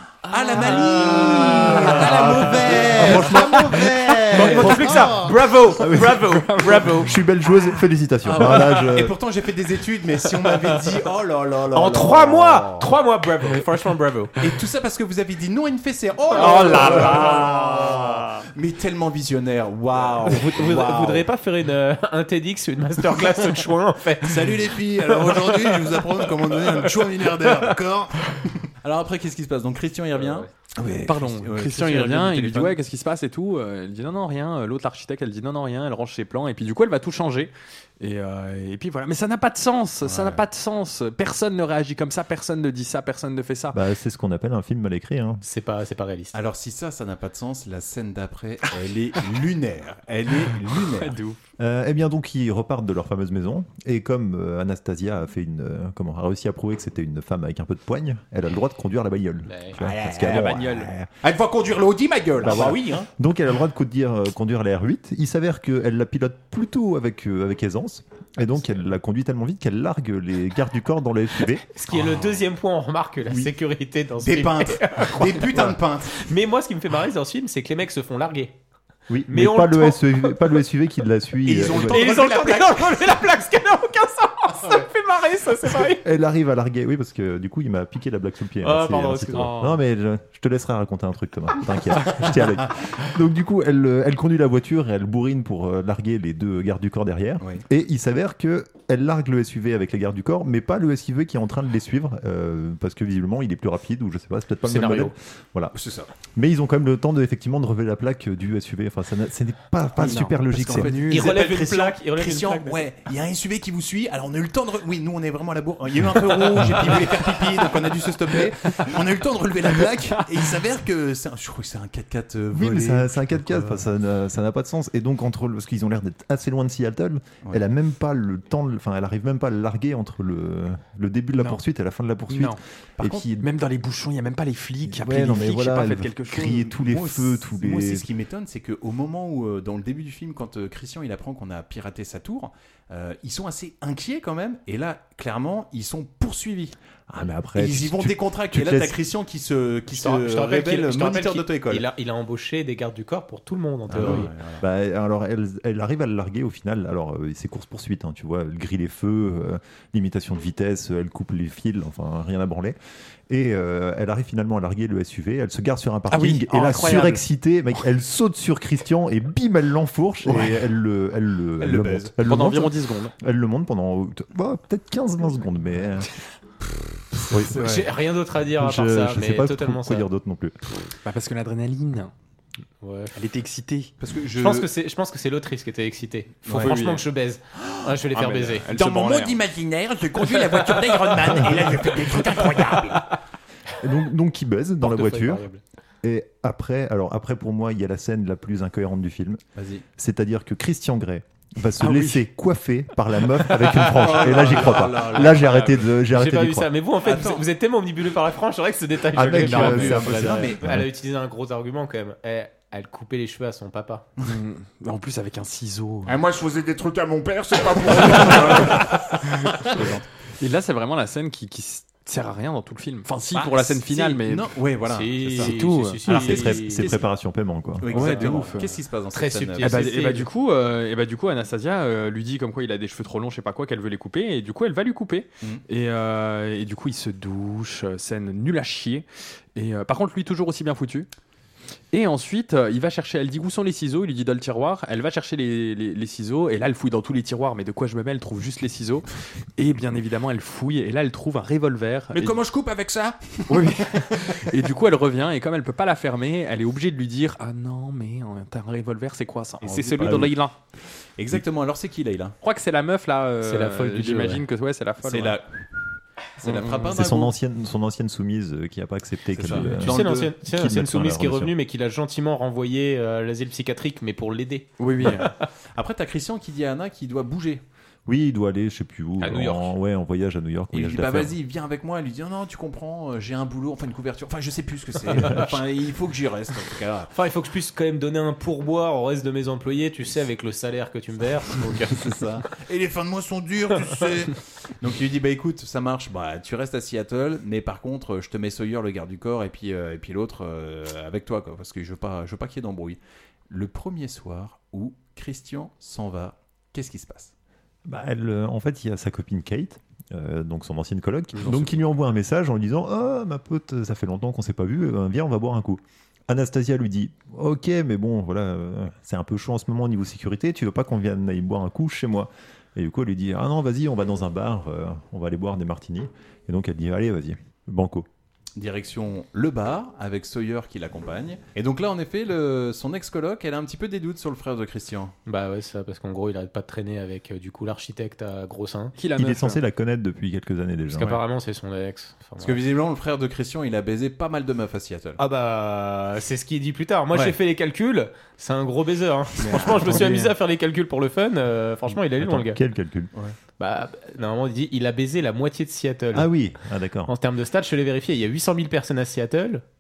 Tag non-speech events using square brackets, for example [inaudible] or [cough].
Ah la maligne Ah la mauvaise La mauvaise Il manque plus que ça. Ah. Bravo, Ah [laughs] bravo, bravo. Je suis belle joueuse, félicitations. Ah, Voilà, voilà. je- Et pourtant j'ai fait des études, mais si on m'avait dit oh là là là euh, En là trois là. mois, trois mois, bravo. Franchement, bravo. Et tout ça parce que vous avez dit non à une fessée. Oh là Oh là, là là. Mais tellement visionnaire, [laughs] waouh Vous, vous- Waouh. vous voudrez pas faire une, euh, un TEDx ou une masterclass de chouin en fait Salut les filles, alors aujourd'hui je vais vous apprendre comment donner un chou milliardaire, d'accord Alors après qu'est-ce qui se passe Donc Christian il revient. Ouais, Pardon, Christi- ouais, Christian il revient, du il lui dit téléphone. ouais qu'est-ce qui se passe et tout. Euh, Elle dit non non rien. Euh, L'autre architecte elle dit non non rien. Elle range ses plans et puis du coup elle va tout changer. Et, euh, et puis voilà. Mais ça n'a pas de sens. Ça n'a pas de sens. Personne ne réagit comme ça. Personne ne dit ça. Personne ne fait ça. Bah, c'est ce qu'on appelle un film mal écrit. Hein. C'est pas, c'est pas réaliste. Alors si ça, ça n'a pas de sens, la scène d'après, elle est lunaire. Elle est lunaire. Euh, eh bien, donc, ils repartent de leur fameuse maison. Et comme euh, Anastasia a, fait une, euh, comment, a réussi à prouver que c'était une femme avec un peu de poigne, elle a le droit de conduire la bagnole. Tu vois, parce qu'avant, euh, Elle va conduire l'Audi, ma gueule. Bah voilà. oui, hein. donc, elle a le droit de conduire, euh, conduire la R8. Il s'avère qu'elle la pilote plutôt avec, euh, avec aisance. Et donc, elle la conduit tellement vite qu'elle largue les gardes du corps dans les SUV. Ce qui est le deuxième point, on remarque la sécurité dans ce Des film. peintres, des putains de peintres. Mais moi, ce qui me fait marrer dans ce film, c'est que les mecs se font larguer. Oui, Mais mais, on pas, le le prend. SUV, pas le SUV qui la suit. Et ils ont le euh, ouais. temps Et ils ont Enlever le la temps d'enlever la plaque, ce qui n'a aucun sens. Ça me fait marrer, ça, c'est pareil. Elle arrive à larguer, oui, parce que du coup, il m'a piqué la blague sous le pied. Ah, C'est- pardon, c'est- excuse-moi. Non, mais je, je te laisserai raconter un truc, Thomas. T'inquiète, je t'y allais. Donc, du coup, elle, euh, elle conduit la voiture et elle bourrine pour euh, larguer les deux gardes du corps derrière. Oui. Et il s'avère que elle largue le SUV avec la garde du corps, mais pas le SUV qui est en train de les suivre, euh, parce que visiblement il est plus rapide ou je sais pas, c'est peut-être pas le même Scénario. modèle. Voilà. C'est ça. Mais ils ont quand même le temps de effectivement de relever la plaque du SUV. Enfin, ça n'a- ce n'est pas, pas Non, super parce logique. qu'en c'est fait, nul. ils appellent Christian, il relève une Christian, plaque, d'accord. ouais, il y a un SUV qui vous suit, alors on a eu le temps de. re- Oui, nous on est vraiment à la bourre. Il y a eu un feu rouge, et puis il voulait faire pipi, donc on a dû se stopper. On a eu le temps de relever la plaque, et il s'avère que c'est un, je crois que c'est un 4x4 euh, Oui, volé. mais c'est un- c'est un 4 4 ça n'a ça n'a pas de sens. Et donc, entre, le- parce qu'ils ont l'air d'être assez loin de Seattle, elle a même pas le temps, de- enfin, elle arrive même pas à le larguer entre le, le début de la Non. poursuite et la fin de la poursuite. Non. Par et contre, puis, même dans les bouchons, il n'y a même pas les flics. Après, Ouais, les non, mais flics, voilà, j'ai pas elle fait va quelque chose. crier tous les Moi, feux, c'est- tous les. Moi, c'est ce qui m'étonne, c'est qu'au moment où, euh, dans le début du film, quand euh, Christian il apprend qu'on a piraté sa tour, euh, ils sont assez inquiets quand même. Et là, clairement, ils sont poursuivis. Ah, mais après, Et ils y tu- vont tu- décontractés. tu Et là, te t'as laisses- Christian qui se, qui Je se te ra- je te rappelle qu'il- révèle je te rappelle moniteur qu'il- d'auto-école. Il a, euh, il a embauché des gardes du corps pour tout le monde en Ah théorie. oui. Bah, alors, elle, elle arrive à le larguer au final. Alors, euh, c'est course-poursuite, hein, tu vois. Elle grille les feux, euh, limitation de vitesse, euh, elle coupe les fils, enfin, rien à branler. Et euh, elle arrive finalement à larguer le SUV. Elle se gare sur un Ah parking. oui, et là, incroyable. surexcitée, mec, elle saute sur Christian et bim, elle l'enfourche. Ouais. Et elle le, elle le, Elle le monte. baise. Elle le Pendant monte. environ 10 secondes. Elle le monte pendant bah, peut-être 15-20 secondes, mais. euh, oui. c'est- J'ai rien d'autre à dire à Je- part ça, je mais sais pas totalement quoi ça. dire d'autre non plus. Bah, parce que l'adrénaline, Ouais. elle était excitée. Parce que Je... pense que c'est, je pense que c'est l'autrice qui était excitée. Faut Ouais. franchement Oui. que je baise. Ah, je vais les Ah, faire mais baiser. elle se Dans mon branlait, monde hein. imaginaire, je conduis la voiture d'Iron Man, et là, je fais des trucs incroyables. Et Donc, donc il baise dans la Portefeuille voiture. variable. Et après, alors après pour moi, il y a la scène la plus incohérente du film. Vas-y. C'est-à-dire que Christian Grey va se Ah oui. laisser coiffer par la meuf avec une frange. [laughs] Oh Et là, j'y crois là pas. là Là, là j'ai là. arrêté de, j'ai arrêté pas d'y vu croire. ça, mais vous en fait, vous, vous êtes tellement omnibulé par la frange, c'est vrai que ce détail. je Ah, mec, l'ai pas euh, vu, c'est hein, impossible. parce que Non, mais- Elle a utilisé un gros argument quand même. Elle, elle coupait les cheveux à son papa. Mm. En plus, avec un ciseau. Ah, moi, je faisais des trucs à mon père, c'est pas [laughs] pour rien. Et là, c'est vraiment la scène qui, qui s- sert à rien dans tout le film. Enfin, Bah, ah, si, pour la scène finale, mais. Si, c'est si, tout. si, si, Alors, si, c'est si, pré- si, c'est si. préparation paiement, quoi. Oui, Ouais, exactement. de ouf. Qu'est-ce qui se passe dans Très cette scène subtil. Et bah, C'est- et bah, du coup, euh, et bah, du coup, Anastasia euh, lui dit comme quoi il a des cheveux trop longs, je sais pas quoi, qu'elle veut les couper, et du coup, elle va lui couper. Mhm. Et, euh, et du coup, il se douche, euh, scène nulle à chier. Et euh, par contre, lui toujours aussi bien foutu. Et ensuite, euh, il va chercher. Elle dit où sont les ciseaux. Il lui dit dans le tiroir. Elle va chercher les, les- les ciseaux. Et là, elle fouille dans tous les tiroirs. Mais de quoi je me mêle Elle trouve juste les ciseaux. Et bien évidemment, elle fouille. Et là, elle trouve un revolver. Mais Et- comment je coupe avec ça oui. Et du coup, elle revient et comme elle peut pas la fermer, elle est obligée de lui dire Ah non, mais euh, t'as un revolver, c'est quoi ça bah Et C'est c'est celui pas de lui. Leila. Exactement, alors c'est qui Leïla Je crois que c'est la meuf là. euh, C'est la folle du jeu, J'imagine ouais. que ouais, c'est la folle. C'est ouais. la- Mmh, c'est la Mm, frappe mm. C'est son ancienne, son ancienne soumise euh, qui a pas accepté qu'elle. ça. euh, Tu dans sais, le- l'ancienne qui tiens, l'ancienne mette sur la soumise qui est relation. revenue, mais qui l'a gentiment renvoyé euh, à l'asile psychiatrique, mais pour l'aider. Oui, oui. Après, t'as Christian qui dit à Anna qu'il doit bouger. Oui, il doit aller, je sais plus où. À New en- York. ouais, en voyage à New York. Il lui voyage dit bah d'affaires. vas-y viens avec moi. Elle lui dit non non tu comprends euh, j'ai un boulot enfin une couverture enfin je sais plus ce que [laughs] c'est enfin il faut que j'y reste en tout cas. Enfin, il faut que je puisse quand même donner un pourboire au reste de mes employés, tu sais, avec le salaire que tu [laughs] me verses. donc, euh, C'est ça. Et les fins de mois sont dures tu [laughs] sais. Donc il lui dit bah écoute ça marche bah tu restes à Seattle mais par contre euh, je te mets Sawyer le garde du corps et puis euh, et puis l'autre euh, avec toi quoi parce que je veux pas je veux pas qu'il y ait d'embrouille. Le premier soir où Christian s'en va qu'est-ce qui se passe Bah, elle, euh, en fait, il y a sa copine Kate, euh, donc son ancienne coloc, donc qui lui envoie un message en lui disant Ah, ma pote, ça fait longtemps qu'on s'est pas vu, euh, viens, on va boire un coup. Anastasia lui dit Ok, mais bon, voilà, euh, c'est un peu chaud en ce moment au niveau sécurité, tu veux pas qu'on vienne aller boire un coup chez moi Et du coup, elle lui dit Ah non, vas-y, on va dans un bar, euh, on va aller boire des martinis. Et donc, elle dit Allez, vas-y, banco. Ah, Direction le bar avec Sawyer qui l'accompagne. Et donc là, en effet, le- son ex-coloc, elle a un petit peu des doutes sur le frère de Christian. [laughs] Bah ouais, ça, parce qu'en gros, il arrête pas de traîner avec euh, du coup l'architecte à gros seins. Qui la Il meuf, est censé là la connaître depuis quelques années déjà. Parce qu'apparemment, c'est son ex. Enfin, Parce que voilà. visiblement, le frère de Christian, il a baisé pas mal de meufs à Seattle. Ah bah, c'est ce qu'il dit plus tard. Moi, Ouais. j'ai fait les calculs. C'est un gros baiser. hein. Franchement, je me suis attendez. amusé à faire les calculs pour le fun. euh, franchement, il a lu Attends, le gars. Quel calcul Bah, normalement, il dit il a baisé la moitié de Seattle. Ah oui, ah d'accord. En termes de stats, je te l'ai vérifié. Il y a 800 000 personnes à Seattle.